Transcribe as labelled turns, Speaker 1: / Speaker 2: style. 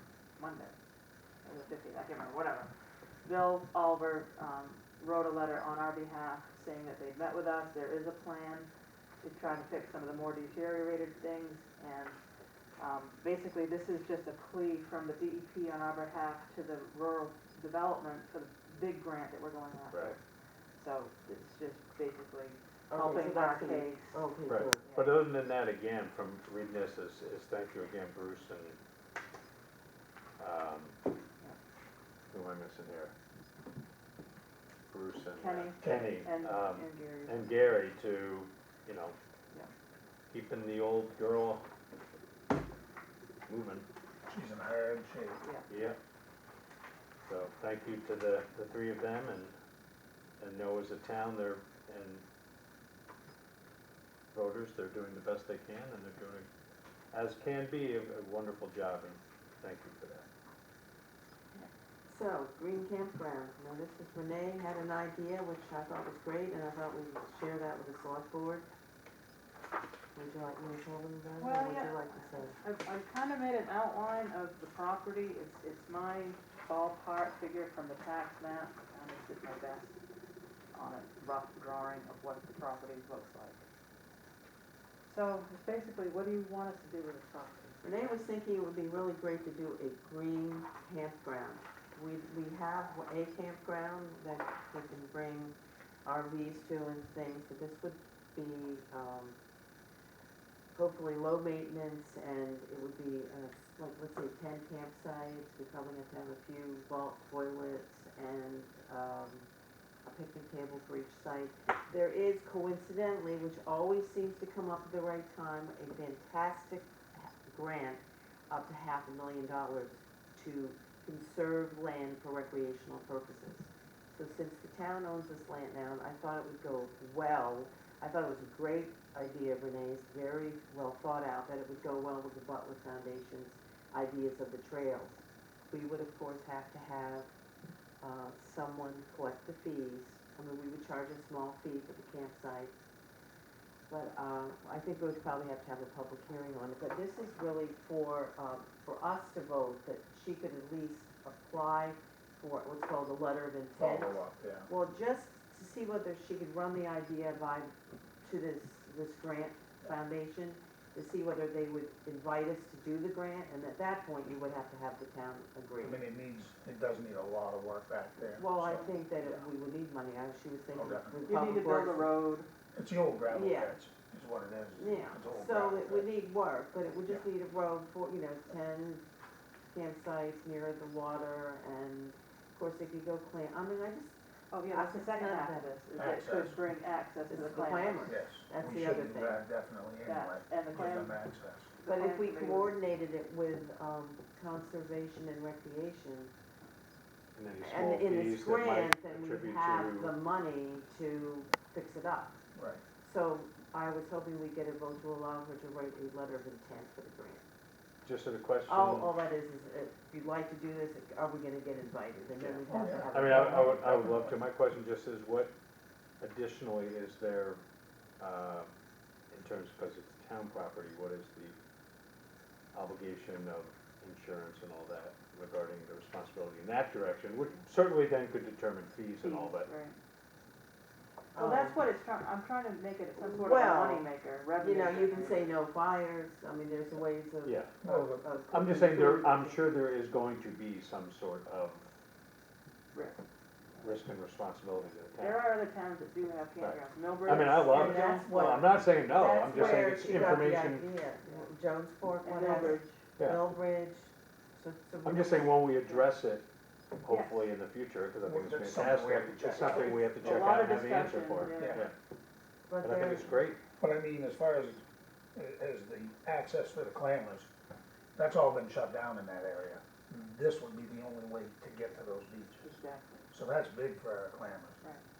Speaker 1: Monday, or the fifteenth, I can't remember, whatever. Bill Oliver, um, wrote a letter on our behalf saying that they've met with us, there is a plan to try to fix some of the more deteriorated things, and, um, basically, this is just a plea from the DEP on our behalf to the rural development for the big grant that we're going after.
Speaker 2: Right.
Speaker 1: So it's just basically
Speaker 3: Okay,
Speaker 1: helping
Speaker 3: so
Speaker 1: our
Speaker 3: that's gonna-
Speaker 1: case.
Speaker 4: oh,
Speaker 3: Okay,
Speaker 2: Right,
Speaker 3: good.
Speaker 2: but uh, other than that, again, from reading this, is, is thank you again, Bruce, and, um, who am I missing here? Bruce and. uh,
Speaker 1: And,
Speaker 2: Kenny, um,
Speaker 1: and Gary.
Speaker 2: and Gary to, you know,
Speaker 1: Yeah.
Speaker 2: keeping the old girl moving,
Speaker 4: She's in hard shape.
Speaker 2: yeah. So thank you to the, the three of them, and, and know as a town, they're, and voters, they're doing the best they can, and they're doing, as can be, a a wonderful job, and thank you for that.
Speaker 3: So, green campground, now this is Renee had an idea, which I thought was great, and I thought we would share that with the select board. Would you like me to tell them about it,
Speaker 1: Well,
Speaker 3: or would
Speaker 1: yeah.
Speaker 3: you like to say?
Speaker 1: I've, I've kind of made an outline of the property, it's, it's my ballpark figure from the tax map, I just did my best on a rough drawing of what the property looks like. So, it's basically, what do you want us to do with the property?
Speaker 3: Renee was thinking it would be really great to do a green campground. We, we have a campground that we can bring RVs to and things, but this would be, um, hopefully low maintenance and it would be, uh, like, let's say ten campsites, we probably have to have a few vault toilets and, um, a picnic table for each site. There is coincidentally, which always seems to come up at the right time, a fantastic grant up to half a million dollars to conserve land for recreational purposes. So since the town owns this land now, I thought it would go well. I thought it was a great idea, Renee, it's very well thought out, that it would go well with the Butler Foundation's ideas of the trails. We would, of course, have to have, uh, someone collect the fees. I mean, we would charge a small fee for the campsite, but uh, I think we would probably have to have a public hearing on it, but this is really for, um, for us to vote that she could at least apply for what's called a letter of intent.
Speaker 4: Follow up, yeah.
Speaker 3: Well, just to see whether she could run the idea by, to this, this grant foundation, to see whether they would invite us to do the grant, and at that point, you would have to have the town agree.
Speaker 4: I mean, it needs, it does need a lot of work back there.
Speaker 3: Well, I
Speaker 4: so.
Speaker 3: think that we would need money, I, she was thinking.
Speaker 4: Okay.
Speaker 3: we
Speaker 1: You need to
Speaker 3: probably
Speaker 1: build a road,
Speaker 4: It's the old gravel
Speaker 3: Yeah.
Speaker 4: pits, is what it is.
Speaker 3: Yeah,
Speaker 4: It's old
Speaker 3: so
Speaker 4: gravel
Speaker 3: it would
Speaker 4: pits.
Speaker 3: need work, but it would just need a road for, you know, ten campsites near the water and of course they could go clam, I mean, I just,
Speaker 1: oh yeah, that's the second half of this, is that it could
Speaker 4: Access.
Speaker 1: bring access to
Speaker 3: It's
Speaker 1: the
Speaker 3: the
Speaker 1: clamor.
Speaker 3: clamor.
Speaker 4: Yes.
Speaker 3: That's
Speaker 4: we
Speaker 3: the other
Speaker 4: should do
Speaker 3: thing.
Speaker 4: that Definitely anyway,
Speaker 1: That, and the
Speaker 4: give
Speaker 1: clam,
Speaker 4: them access.
Speaker 1: the
Speaker 3: but if
Speaker 1: clam
Speaker 3: we
Speaker 1: committee.
Speaker 3: coordinated it with, um, conservation and recreation
Speaker 2: And any small
Speaker 3: and in
Speaker 2: fees
Speaker 3: this
Speaker 2: that might
Speaker 3: grant, then we
Speaker 2: attribute
Speaker 3: have the
Speaker 2: to,
Speaker 3: money to fix it up.
Speaker 4: Right.
Speaker 3: So I was hoping we'd get a vote to allow her to write a letter of intent for the grant.
Speaker 2: just a question.
Speaker 3: All, all that is, is uh, if you'd like to do this, are we gonna get invited? And then we'd
Speaker 4: Yeah. Oh,
Speaker 3: have to
Speaker 4: yeah.
Speaker 3: have.
Speaker 2: I
Speaker 3: a
Speaker 2: mean, I,
Speaker 3: vote.
Speaker 2: I would, I would love to, my question just is what additionally is there, uh, in terms, because it's town property, what is the obligation of insurance and all that regarding the responsibility in that direction, which certainly then could determine fees and all that.
Speaker 1: Right. Well,
Speaker 3: Um,
Speaker 1: that's what it's trying, I'm trying to make it some sort of a
Speaker 3: Well,
Speaker 1: moneymaker, revenue.
Speaker 3: You know, you can
Speaker 1: generator.
Speaker 3: say no fires, I mean, there's ways of.
Speaker 2: Yeah,
Speaker 4: Well,
Speaker 3: of- of-
Speaker 2: I'm just saying there, I'm sure there is going to be some sort of
Speaker 1: Risk.
Speaker 2: risk and responsibility to the
Speaker 1: There
Speaker 2: town.
Speaker 1: are other towns that do have campgrounds, Millbridge.
Speaker 2: I mean, I love
Speaker 3: And
Speaker 2: it,
Speaker 3: that's
Speaker 2: well,
Speaker 3: what-
Speaker 2: I'm not saying no, I'm just saying it's
Speaker 3: That's where
Speaker 2: information,
Speaker 3: she got the idea, Jones Fork,
Speaker 1: And
Speaker 3: whatever,
Speaker 1: Millbridge.
Speaker 2: yeah.
Speaker 3: Millbridge, so. so
Speaker 2: I'm just saying, when we address it, hopefully in the future, because I think
Speaker 4: Well,
Speaker 2: it's
Speaker 4: that's something we
Speaker 2: fantastic,
Speaker 4: have to check
Speaker 2: it's something we have to
Speaker 1: A
Speaker 2: check
Speaker 1: lot of
Speaker 2: out and have the answer
Speaker 1: discussion,
Speaker 2: for.
Speaker 1: yeah.
Speaker 4: Yeah,
Speaker 3: But
Speaker 2: And I think
Speaker 3: there,
Speaker 2: it's great,
Speaker 4: but I mean, as far as, as the access for the clammers, that's all been shut down in that area. This would be the only way to get to those beaches.
Speaker 1: Exactly,
Speaker 4: So that's big for our clammers.
Speaker 1: Right.